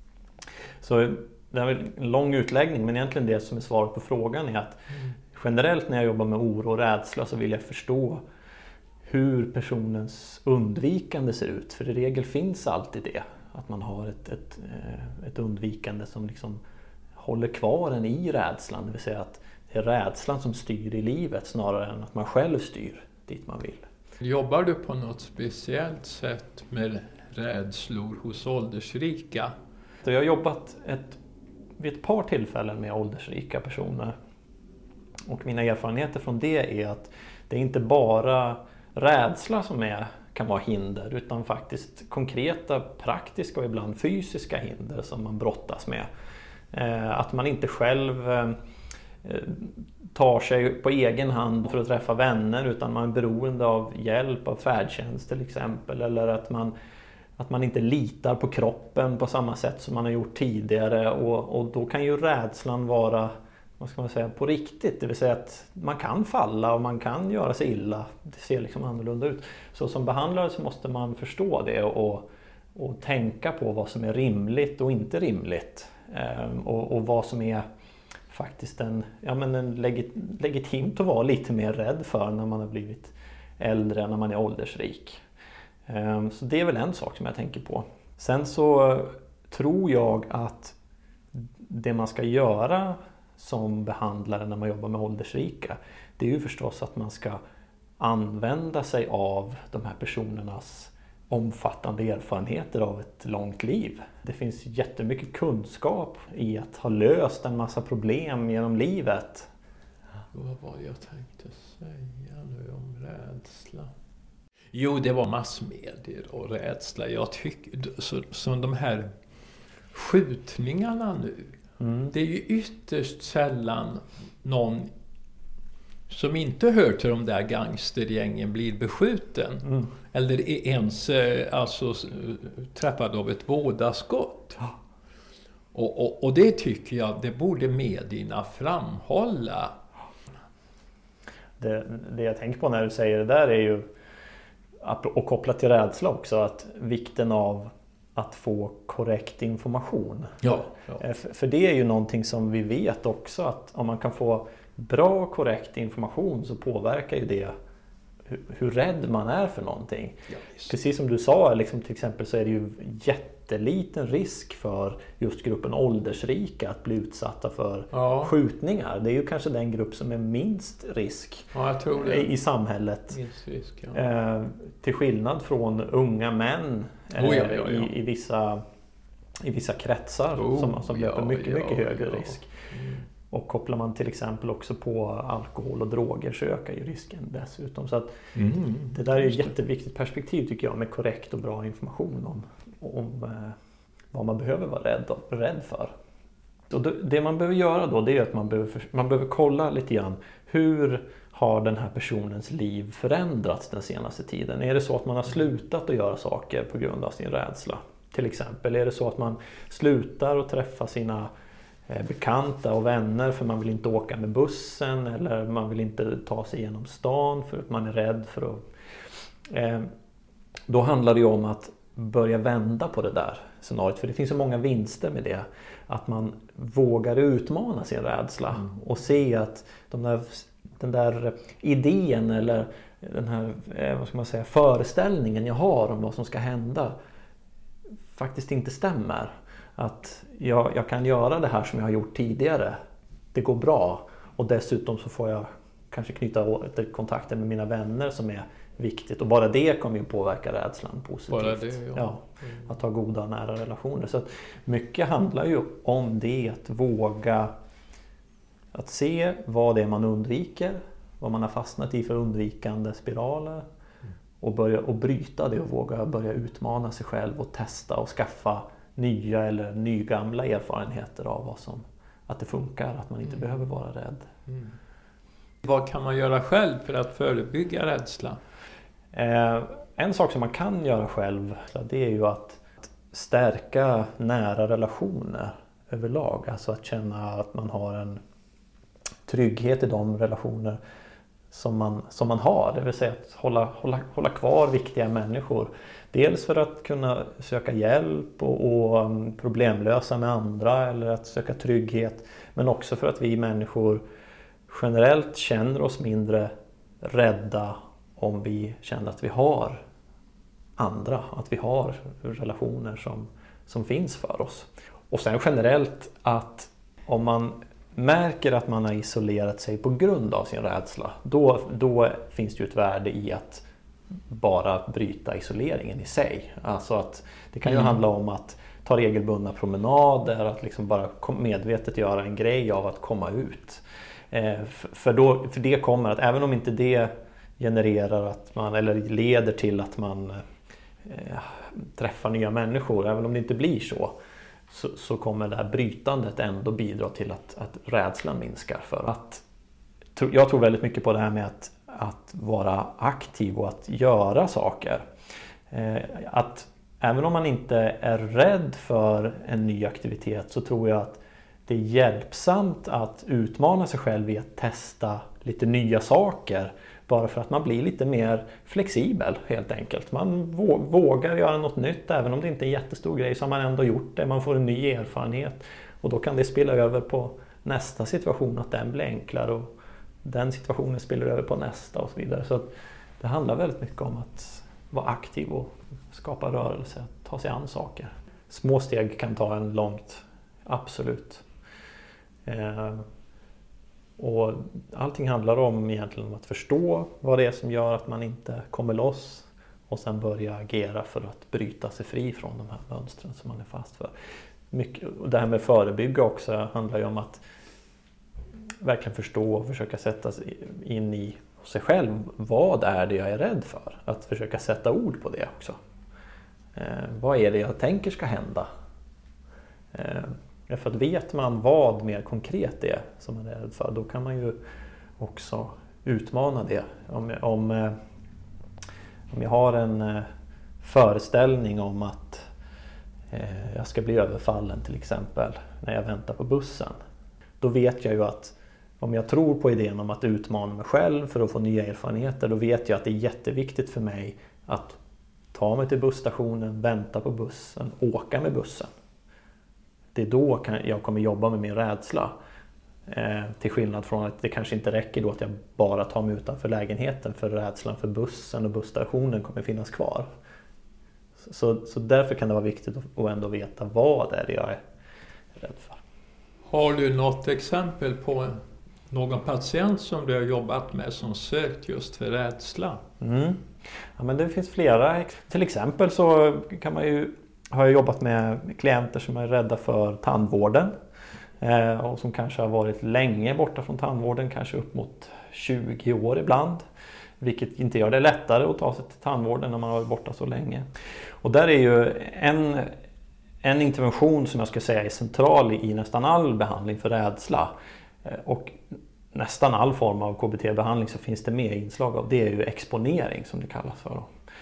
Så det är en lång utläggning men egentligen det som är svaret på frågan är att mm. generellt när jag jobbar med oro och rädsla så vill jag förstå hur personens undvikande ser ut. För i regel finns alltid det. Att man har ett, ett, eh, ett undvikande som liksom håller kvar en i rädslan. Det vill säga att det är rädslan som styr i livet snarare än att man själv styr dit man vill. Jobbar du på något speciellt sätt med rädslor hos åldersrika? Jag har jobbat ett vid ett par tillfällen med åldersrika personer. Och mina erfarenheter från det är att det är inte bara rädsla som är, kan vara hinder utan faktiskt konkreta praktiska och ibland fysiska hinder som man brottas med. Eh, att man inte själv eh, tar sig på egen hand för att träffa vänner utan man är beroende av hjälp av färdtjänst till exempel. Eller att man att man inte litar på kroppen på samma sätt som man har gjort tidigare och, och då kan ju rädslan vara vad ska man säga, på riktigt. Det vill säga att man kan falla och man kan göra sig illa. Det ser liksom annorlunda ut. Så som behandlare så måste man förstå det och, och tänka på vad som är rimligt och inte rimligt. Ehm, och, och, vad som är faktiskt en, ja, men en legit, legitimt att vara lite mer rädd för när man har blivit äldre, när man är åldersrik. Ehm, så det är väl en sak som jag tänker på. Sen så tror jag att det man ska göra som behandlare när man jobbar med åldersrika det är ju förstås att man ska använda sig av de här personernas omfattande erfarenheter av ett långt liv. Det finns jättemycket kunskap i att ha löst en massa problem genom livet. Vad var det jag tänkte säga nu om rädsla? Jo, det var massmedier och rädsla. Jag tycker, så, som de här skjutningarna nu. Mm. Det är ju ytterst sällan någon som inte hör till de där gangstergängen blir beskjuten. Mm. Eller ens eh, alltså, träffad av ett vådaskott. Och, och, och, det tycker jag, det borde medierna framhålla. Det, det jag tänker på när du säger det där är ju och kopplat till rädsla också att vikten av att få korrekt information. Ja, ja. Eh, för, det är ju någonting som vi vet också att om man kan få bra korrekt information så påverkar ju det hur, hur rädd man är för någonting. Ja, Precis som du sa, liksom, till exempel så är det ju jätteliten risk för just gruppen åldersrika att bli utsatta för ja. skjutningar. Det är ju kanske den grupp som är minst risk ja, i samhället. Risk, eh, till skillnad från unga män eh, oh, i, i, vissa, i vissa kretsar oh, som, som löper mycket, mycket högre risk. Och kopplar man till exempel också på alkohol och droger så ökar ju risken dessutom. Så att mm, det där är ett jätteviktigt perspektiv tycker jag med korrekt och bra information om, om eh, vad man behöver vara rädd, rädd för. Och det man behöver göra då det är att man behöver, man behöver kolla lite grann hur har den här personens liv förändrats den senaste tiden? Är det så att man har slutat att göra saker på grund av sin rädsla? Till exempel, är det så att man slutar att träffa sina bekanta och vänner för man vill inte åka med bussen eller man vill inte ta sig genom stan för att man är rädd för att... Eh, då handlar det ju om att börja vända på det där scenariot för det finns så många vinster med det. Att man vågar utmana sin rädsla mm. och se att de där, den där idén eller den här eh, vad ska man säga, föreställningen jag har om vad som ska hända faktiskt inte stämmer att jag, jag kan göra det här som jag har gjort tidigare. Det går bra och dessutom så får jag kanske knyta kontakter med mina vänner som är viktigt och bara det kommer ju påverka rädslan positivt. Bara det, ja. ja att ha goda nära relationer. Så mycket handlar ju om det, att våga att se vad det är man undviker, vad man har fastnat i för undvikande spiraler mm. och, börja, och bryta det och våga börja utmana sig själv och testa och skaffa nya eller nygamla erfarenheter av vad som, att det funkar, att man inte mm. behöver vara rädd. Mm. Vad kan man göra själv för att förebygga rädsla? Eh, en sak som man kan göra själv det är ju att stärka nära relationer överlag. Alltså att känna att man har en trygghet i de relationer som man, som man har. Det vill säga att hålla, hålla, hålla kvar viktiga människor. Dels för att kunna söka hjälp och, och, mm, problemlösa med andra eller att söka trygghet. Men också för att vi människor generellt känner oss mindre rädda om vi känner att vi har andra, att vi har relationer som, som finns för oss. Och sen generellt att om man märker att man har isolerat sig på grund av sin rädsla, då, då finns det ju ett värde i att bara bryta isoleringen i sig. Alltså att det kan ju mm. handla om att ta regelbundna promenader, att liksom bara medvetet göra en grej av att komma ut. Eh, för, då, för det kommer att, även om inte det genererar att man, eller leder till att man eh, träffar nya människor, även om det inte blir så, så, så, kommer det här brytandet ändå bidra till att, att rädslan minskar. För att, jag tror väldigt mycket på det här med att att vara aktiv och att göra saker. Eh, att även om man inte är rädd för en ny aktivitet så tror jag att det är hjälpsamt att utmana sig själv i att testa lite nya saker. Bara för att man blir lite mer flexibel helt enkelt. Man vågar göra något nytt även om det inte är en jättestor grej så har man ändå gjort det. Man får en ny erfarenhet och då kan det spilla över på nästa situation att den blir enklare. Och den situationen spiller över på nästa och så vidare. Så det handlar väldigt mycket om att vara aktiv och skapa rörelse, ta sig an saker. Små steg kan ta en långt, absolut. Eh, och allting handlar om egentligen om att förstå vad det är som gör att man inte kommer loss och sen börja agera för att bryta sig fri från de här mönstren som man är fast för. Mycket, det här med förebygga också handlar ju om att verkligen förstå och försöka sätta sig in i sig själv. Vad är det jag är rädd för? Att försöka sätta ord på det också. Eh, vad är det jag tänker ska hända? Eh, för att vet man vad mer konkret det är som man är rädd för, då kan man ju också utmana det. Om, om, eh, om jag har en eh, föreställning om att eh, jag ska bli överfallen till exempel när jag väntar på bussen. Då vet jag ju att om jag tror på idén om att utmana mig själv för att få nya erfarenheter då vet jag att det är jätteviktigt för mig att ta mig till busstationen, vänta på bussen, åka med bussen. Det är då jag kommer jobba med min rädsla. Eh, till skillnad från att det kanske inte räcker då att jag bara tar mig utanför lägenheten för rädslan för bussen och busstationen kommer finnas kvar. Så, så därför kan det vara viktigt att ändå veta vad det är jag är rädd för. Har du något exempel på någon patient som du har jobbat med som sökt just för rädsla? Mm. Ja, men det finns flera. Till exempel så kan man ju, har jag jobbat med klienter som är rädda för tandvården. Eh, och som kanske har varit länge borta från tandvården, kanske upp mot 20 år ibland. Vilket inte gör det lättare att ta sig till tandvården när man har varit borta så länge. Och där är ju en, en intervention som jag skulle säga är central i nästan all behandling för rädsla. Eh, och nästan all form av KBT-behandling så finns det med inslag av det är ju exponering som det kallas för.